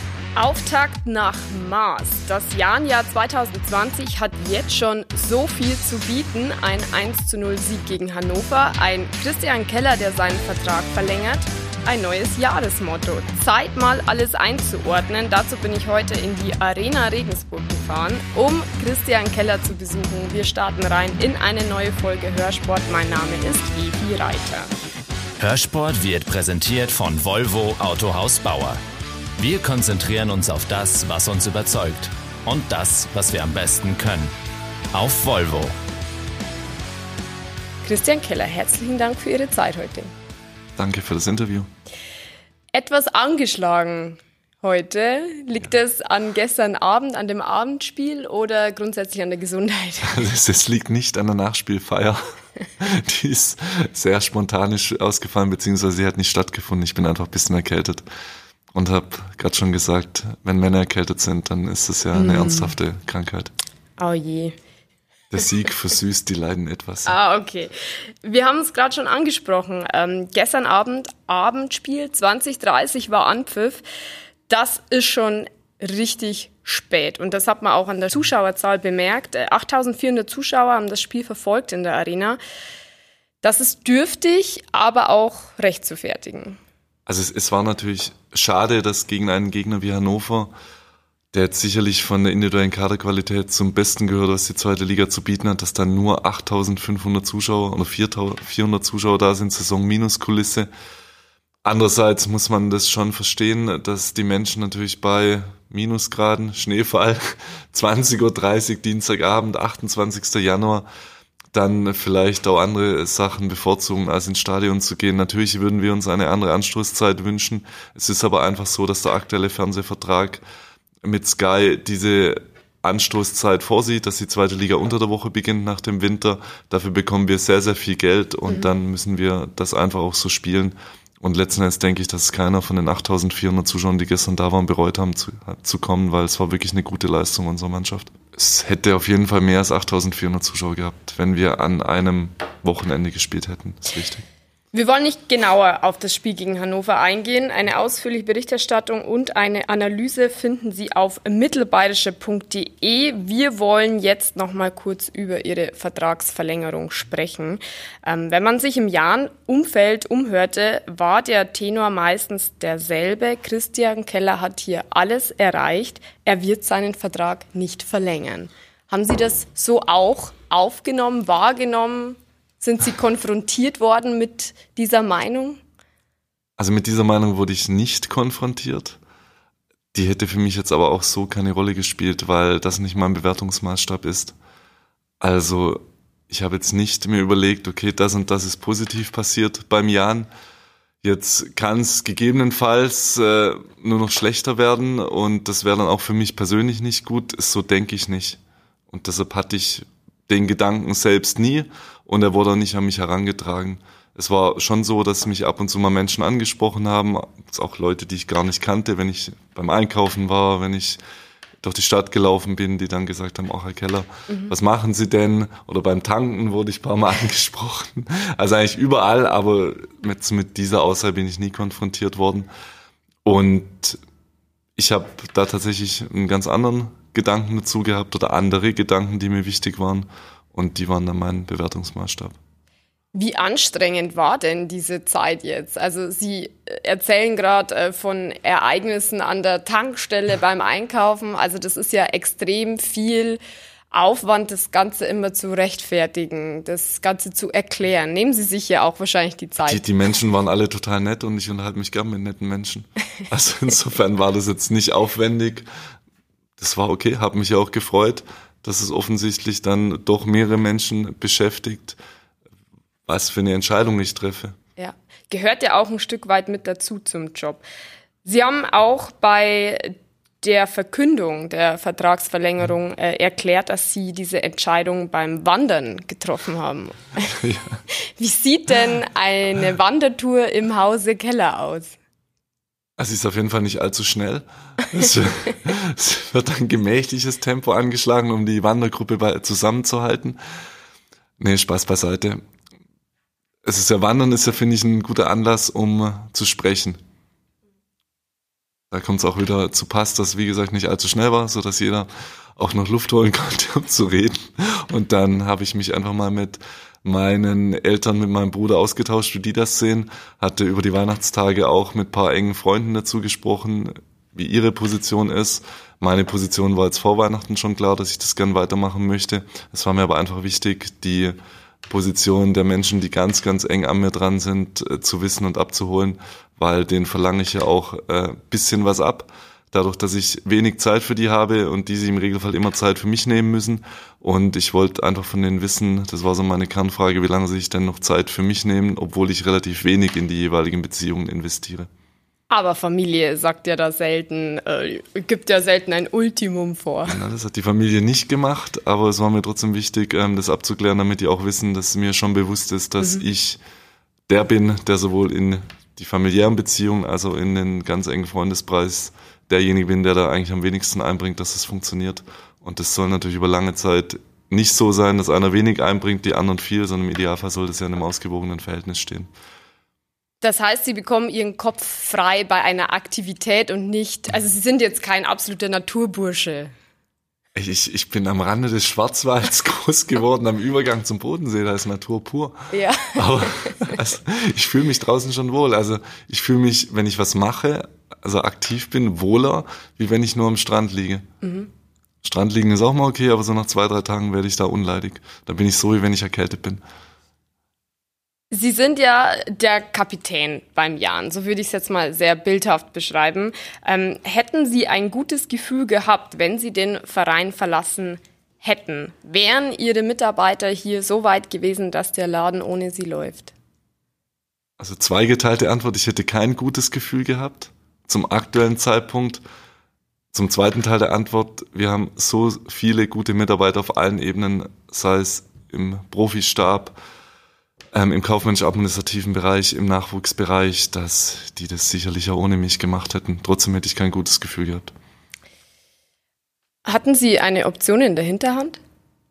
Auftakt nach Maß. Das Jahnjahr 2020 hat jetzt schon so viel zu bieten. Ein 1 zu 0 Sieg gegen Hannover, ein Christian Keller, der seinen Vertrag verlängert, ein neues Jahresmotto. Zeit mal alles einzuordnen. Dazu bin ich heute in die Arena Regensburg gefahren, um Christian Keller zu besuchen. Wir starten rein in eine neue Folge Hörsport. Mein Name ist Evi Reiter. Hörsport wird präsentiert von Volvo Autohaus Bauer. Wir konzentrieren uns auf das, was uns überzeugt und das, was wir am besten können. Auf Volvo. Christian Keller, herzlichen Dank für Ihre Zeit heute. Danke für das Interview. Etwas angeschlagen heute. Liegt es an gestern Abend, an dem Abendspiel oder grundsätzlich an der Gesundheit? Es liegt nicht an der Nachspielfeier. Die ist sehr spontanisch ausgefallen, beziehungsweise sie hat nicht stattgefunden. Ich bin einfach ein bisschen erkältet und habe gerade schon gesagt, wenn Männer erkältet sind, dann ist es ja eine mm. ernsthafte Krankheit. Oh je. Der Sieg versüßt die Leiden etwas. Ah, okay. Wir haben es gerade schon angesprochen. Ähm, gestern Abend, Abendspiel, 2030 war Anpfiff. Das ist schon richtig spät. Und das hat man auch an der Zuschauerzahl bemerkt. 8400 äh, Zuschauer haben das Spiel verfolgt in der Arena. Das ist dürftig, aber auch recht zu fertigen. Also es, es war natürlich schade, dass gegen einen Gegner wie Hannover, der jetzt sicherlich von der individuellen Kaderqualität zum Besten gehört, was die zweite Liga zu bieten hat, dass dann nur 8500 Zuschauer oder 400 Zuschauer da sind, Saison-Minus-Kulisse. Andererseits muss man das schon verstehen, dass die Menschen natürlich bei Minusgraden, Schneefall, 20.30 Uhr, Dienstagabend, 28. Januar, dann vielleicht auch andere Sachen bevorzugen, als ins Stadion zu gehen. Natürlich würden wir uns eine andere Anstoßzeit wünschen. Es ist aber einfach so, dass der aktuelle Fernsehvertrag mit Sky diese Anstoßzeit vorsieht, dass die zweite Liga unter der Woche beginnt nach dem Winter. Dafür bekommen wir sehr, sehr viel Geld und mhm. dann müssen wir das einfach auch so spielen. Und letzten Endes denke ich, dass keiner von den 8400 Zuschauern, die gestern da waren, bereut haben zu, zu kommen, weil es war wirklich eine gute Leistung unserer Mannschaft. Es hätte auf jeden Fall mehr als 8400 Zuschauer gehabt, wenn wir an einem Wochenende gespielt hätten. Das ist wichtig. Wir wollen nicht genauer auf das Spiel gegen Hannover eingehen. Eine ausführliche Berichterstattung und eine Analyse finden Sie auf mittelbayerische.de. Wir wollen jetzt noch mal kurz über Ihre Vertragsverlängerung sprechen. Ähm, wenn man sich im Jahn-Umfeld umhörte, war der Tenor meistens derselbe. Christian Keller hat hier alles erreicht. Er wird seinen Vertrag nicht verlängern. Haben Sie das so auch aufgenommen, wahrgenommen? Sind Sie konfrontiert worden mit dieser Meinung? Also mit dieser Meinung wurde ich nicht konfrontiert. Die hätte für mich jetzt aber auch so keine Rolle gespielt, weil das nicht mein Bewertungsmaßstab ist. Also ich habe jetzt nicht mir überlegt, okay, das und das ist positiv passiert beim Jan. Jetzt kann es gegebenenfalls äh, nur noch schlechter werden und das wäre dann auch für mich persönlich nicht gut. So denke ich nicht. Und deshalb hatte ich den Gedanken selbst nie und er wurde nicht an mich herangetragen. Es war schon so, dass mich ab und zu mal Menschen angesprochen haben, auch Leute, die ich gar nicht kannte, wenn ich beim Einkaufen war, wenn ich durch die Stadt gelaufen bin, die dann gesagt haben, ach Herr Keller, mhm. was machen Sie denn? Oder beim Tanken wurde ich ein paar Mal angesprochen. Also eigentlich überall, aber mit, mit dieser Aussage bin ich nie konfrontiert worden. Und ich habe da tatsächlich einen ganz anderen Gedanken dazu gehabt oder andere Gedanken, die mir wichtig waren. Und die waren dann mein Bewertungsmaßstab. Wie anstrengend war denn diese Zeit jetzt? Also Sie erzählen gerade äh, von Ereignissen an der Tankstelle beim Einkaufen. Also das ist ja extrem viel Aufwand, das Ganze immer zu rechtfertigen, das Ganze zu erklären. Nehmen Sie sich ja auch wahrscheinlich die Zeit. Die, die Menschen waren alle total nett und ich unterhalte mich gern mit netten Menschen. Also insofern war das jetzt nicht aufwendig das war okay, habe mich auch gefreut, dass es offensichtlich dann doch mehrere Menschen beschäftigt, was für eine Entscheidung ich treffe. Ja, gehört ja auch ein Stück weit mit dazu zum Job. Sie haben auch bei der Verkündung der Vertragsverlängerung äh, erklärt, dass Sie diese Entscheidung beim Wandern getroffen haben. Ja. Wie sieht denn eine Wandertour im Hause Keller aus? Also ist auf jeden Fall nicht allzu schnell. Es, es wird ein gemächliches Tempo angeschlagen, um die Wandergruppe bei, zusammenzuhalten. Nee, Spaß beiseite. es ist ja Wandern ist ja, finde ich, ein guter Anlass, um zu sprechen. Da kommt es auch wieder zu Pass, dass wie gesagt nicht allzu schnell war, so dass jeder auch noch Luft holen konnte, um zu reden. Und dann habe ich mich einfach mal mit meinen Eltern, mit meinem Bruder ausgetauscht, wie die das sehen. Hatte über die Weihnachtstage auch mit paar engen Freunden dazu gesprochen, wie ihre Position ist. Meine Position war jetzt vor Weihnachten schon klar, dass ich das gern weitermachen möchte. Es war mir aber einfach wichtig, die Position der Menschen, die ganz, ganz eng an mir dran sind, äh, zu wissen und abzuholen, weil denen verlange ich ja auch äh, bisschen was ab. Dadurch, dass ich wenig Zeit für die habe und die sich im Regelfall immer Zeit für mich nehmen müssen. Und ich wollte einfach von denen wissen, das war so meine Kernfrage, wie lange sie sich denn noch Zeit für mich nehmen, obwohl ich relativ wenig in die jeweiligen Beziehungen investiere. Aber Familie sagt ja da selten, äh, gibt ja selten ein Ultimum vor. Ja, das hat die Familie nicht gemacht, aber es war mir trotzdem wichtig, ähm, das abzuklären, damit die auch wissen, dass mir schon bewusst ist, dass mhm. ich der bin, der sowohl in die familiären Beziehungen, also in den ganz engen Freundespreis, derjenige bin, der da eigentlich am wenigsten einbringt, dass es funktioniert. Und das soll natürlich über lange Zeit nicht so sein, dass einer wenig einbringt, die anderen viel, sondern im Idealfall soll das ja in einem ausgewogenen Verhältnis stehen. Das heißt, Sie bekommen Ihren Kopf frei bei einer Aktivität und nicht, also Sie sind jetzt kein absoluter Naturbursche. Ich, ich bin am Rande des Schwarzwalds groß geworden, am Übergang zum Bodensee, da ist Natur pur. Ja. Aber also, ich fühle mich draußen schon wohl. Also ich fühle mich, wenn ich was mache, also aktiv bin, wohler, wie wenn ich nur am Strand liege. Mhm. Strand liegen ist auch mal okay, aber so nach zwei, drei Tagen werde ich da unleidig. Da bin ich so, wie wenn ich erkältet bin. Sie sind ja der Kapitän beim Jan, so würde ich es jetzt mal sehr bildhaft beschreiben. Ähm, hätten Sie ein gutes Gefühl gehabt, wenn Sie den Verein verlassen hätten? Wären Ihre Mitarbeiter hier so weit gewesen, dass der Laden ohne Sie läuft? Also zweigeteilte Antwort, ich hätte kein gutes Gefühl gehabt zum aktuellen Zeitpunkt. Zum zweiten Teil der Antwort, wir haben so viele gute Mitarbeiter auf allen Ebenen, sei es im Profistab, ähm, im kaufmännisch-administrativen Bereich, im Nachwuchsbereich, dass die das sicherlich auch ohne mich gemacht hätten. Trotzdem hätte ich kein gutes Gefühl gehabt. Hatten Sie eine Option in der Hinterhand?